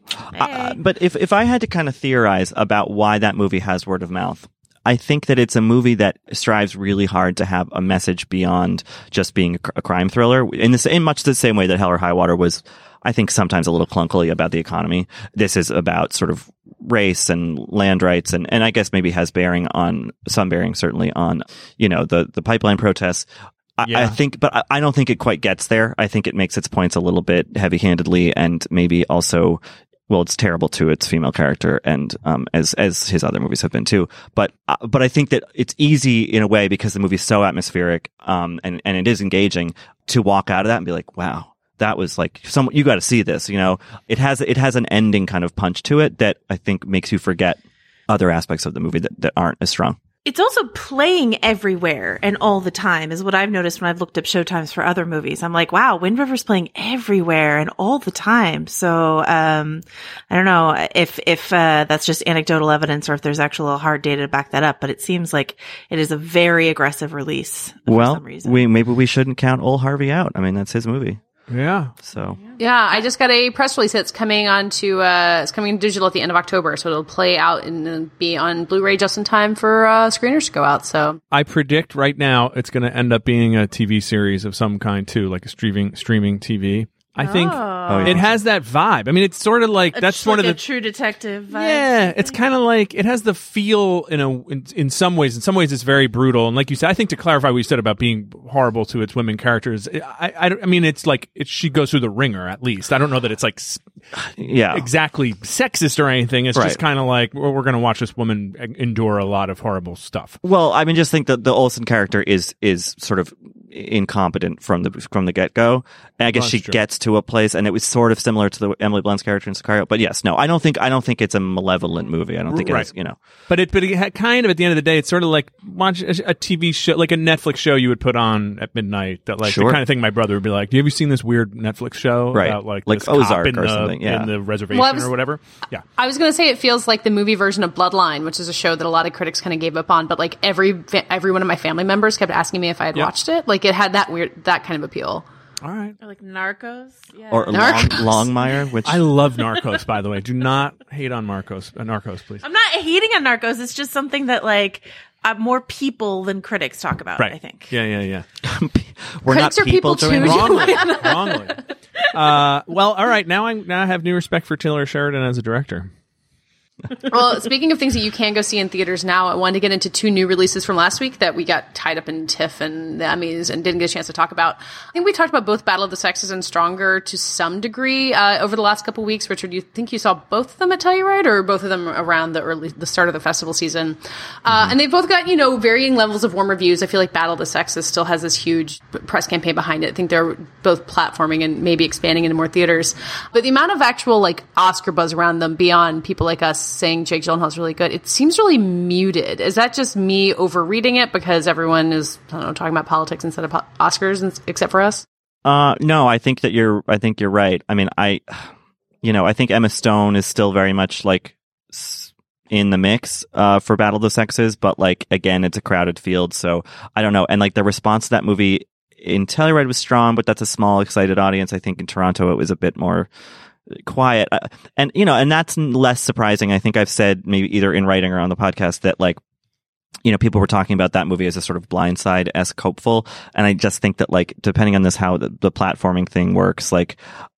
Uh, but if if I had to kind of theorize about why that movie has word of mouth, I think that it's a movie that strives really hard to have a message beyond just being a, a crime thriller. In this, in much the same way that Hell or High Water was, I think sometimes a little clunkily about the economy. This is about sort of race and land rights, and and I guess maybe has bearing on some bearing certainly on you know the the pipeline protests. I, I think, but I, I don't think it quite gets there. I think it makes its points a little bit heavy handedly and maybe also well, it's terrible to its female character, and um, as as his other movies have been too. But uh, but I think that it's easy in a way because the movie's so atmospheric, um, and and it is engaging to walk out of that and be like, wow, that was like some. You got to see this. You know, it has it has an ending kind of punch to it that I think makes you forget other aspects of the movie that, that aren't as strong. It's also playing everywhere and all the time is what I've noticed when I've looked up showtimes for other movies. I'm like, wow, Wind River's playing everywhere and all the time. So, um, I don't know if, if, uh, that's just anecdotal evidence or if there's actual hard data to back that up, but it seems like it is a very aggressive release for well, some reason. we maybe we shouldn't count Old Harvey out. I mean, that's his movie. Yeah. So Yeah, I just got a press release that's coming on to uh it's coming digital at the end of October, so it'll play out and be on Blu-ray just in time for uh screeners to go out. So I predict right now it's going to end up being a TV series of some kind too, like a streaming streaming TV. I think Oh, yeah. it has that vibe. I mean, it's sort of like A that's tr- one of the a true detective vibe. Yeah, it's kind of like it has the feel in a in, in some ways. In some ways, it's very brutal. And like you said, I think to clarify what you said about being horrible to its women characters, I I, I mean it's like it, she goes through the ringer at least. I don't know that it's like s- yeah, exactly sexist or anything. It's just kind of like well, we're going to watch this woman endure a lot of horrible stuff. Well, I mean, just think that the Olsen character is is sort of incompetent from the from the get go. I guess That's she true. gets to a place, and it was sort of similar to the Emily Blunt's character in Sicario. But yes, no, I don't think I don't think it's a malevolent movie. I don't think Right. it's you know. But it, but it kind of at the end of the day, it's sort of like watch a, a TV show, like a Netflix show you would put on at midnight. That like Sure. the kind of thing my brother would be like, "You "Have you seen this weird Netflix show Right. about like Like this cop Ozark in or the, something, yeah. in the reservation Well, was- or whatever?" Yeah, I was going to say it feels like the movie version of Bloodline, which is a show that a lot of critics kind of gave up on, but like every every one of my family members kept asking me if I had Yeah. watched it. Like it had that weird that kind of appeal. all right. Or like Narcos. Yeah. Or Long, Longmire, which I love Narcos, by the way. Do not hate on Narcos. Uh, Narcos, please. I'm not hating on Narcos. It's just something that like uh, more people than critics talk about. Right. I think. Yeah, yeah, yeah. we're Critics not are people people, too. Wrongly, wrongly. Uh, well, all right. Now I now I have new respect for Taylor Sheridan as a director. Well, speaking of things that you can go see in theaters now, I wanted to get into two new releases from last week that we got tied up in TIFF and the Emmys and didn't get a chance to talk about. I think we talked about both Battle of the Sexes and Stronger to some degree uh, over the last couple weeks. Richard, do you think you saw both of them at Telluride or both of them around the early the start of the festival season? Uh, and they've both got you know varying levels of warm reviews. I feel like Battle of the Sexes still has this huge press campaign behind it. I think they're both platforming and maybe expanding into more theaters. But the amount of actual like Oscar buzz around them beyond people like us saying Jake Gyllenhaal's really good, it seems really muted. Is that just me overreading it because everyone is know talking about politics instead of po- Oscars, and- except for us? Uh, no, I think that you're. I think you're right. I mean, I, you know, I think Emma Stone is still very much like in the mix uh, for Battle of the Sexes, but like again, it's a crowded field, so I don't know. And like the response to that movie in Telluride was strong, but that's a small, excited audience. I think in Toronto it was a bit more quiet, uh, and you know, and that's less surprising. I think I've said maybe either in writing or on the podcast that like you know, people were talking about that movie as a sort of blindside esque hopeful. And I just think that like, depending on this, how the, the platforming thing works, like,